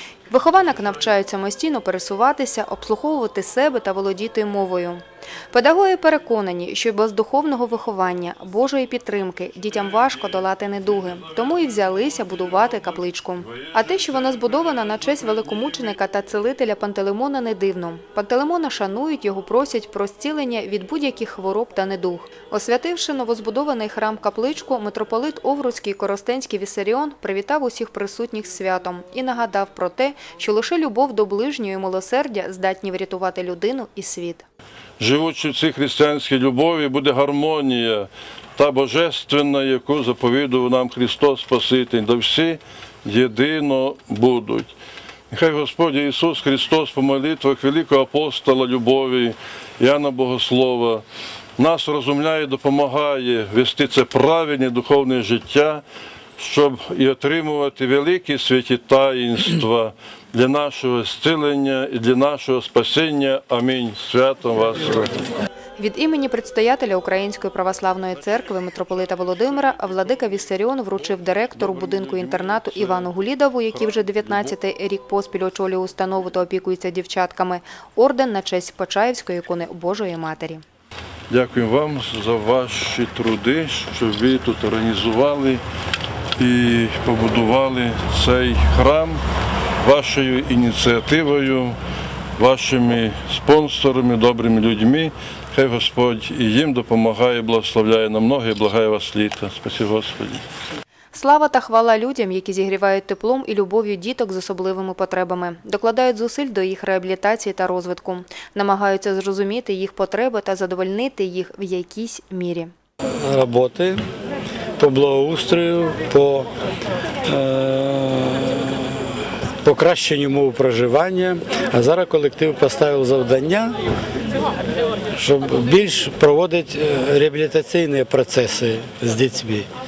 Вихованок навчають самостійно пересуватися, обслуговувати себе та володіти мовою. Педагоги переконані, що без духовного виховання, Божої підтримки дітям важко долати недуги, тому і взялися будувати капличку. А те, що вона збудована на честь великомученика та целителя Пантелеймона, не дивно. Пантелеймона шанують, його просять про зцілення від будь-яких хвороб та недуг. Освятивши новозбудований храм капличку, митрополит Овруцький Коростенський Вісаріон привітав усіх присутніх святом і нагадав про те, що лише любов до ближнього і милосердя здатні врятувати людину і світ. Живучи в цій християнській любові, буде гармонія та божественна, яку заповідував нам Христос Спаситель, да всі єдино будуть. Нехай Господь Ісус Христос по молитвах великого апостола любові, Яна Богослова, нас розумляє, допомагає вести це правильне духовне життя, щоб і отримувати великі святі таїнства для нашого зцілення і для нашого спасіння. Амінь. Святом вас. Від імені предстоятеля Української православної церкви митрополита Володимира Владика Віссаріон вручив директору будинку інтернату Івану Гулідову, який вже 19-й рік поспіль очолює установу та опікується дівчатками, орден на честь Почаївської ікони Божої Матері. Дякую вам за ваші труди, що ви тут організували і побудували цей храм вашою ініціативою, вашими спонсорами, добрими людьми. Хай Господь і їм допомагає, благословляє на многі, і благає вас літа. Спасибо Господі. Слава та хвала людям, які зігрівають теплом і любов'ю діток з особливими потребами, докладають зусиль до їх реабілітації та розвитку, намагаються зрозуміти їх потреби та задовольнити їх в якійсь мірі. роботи по благоустрою, по е, покращенню умов проживання. А зараз колектив поставив завдання, щоб більш проводити е, реабілітаційні процеси з дітьми.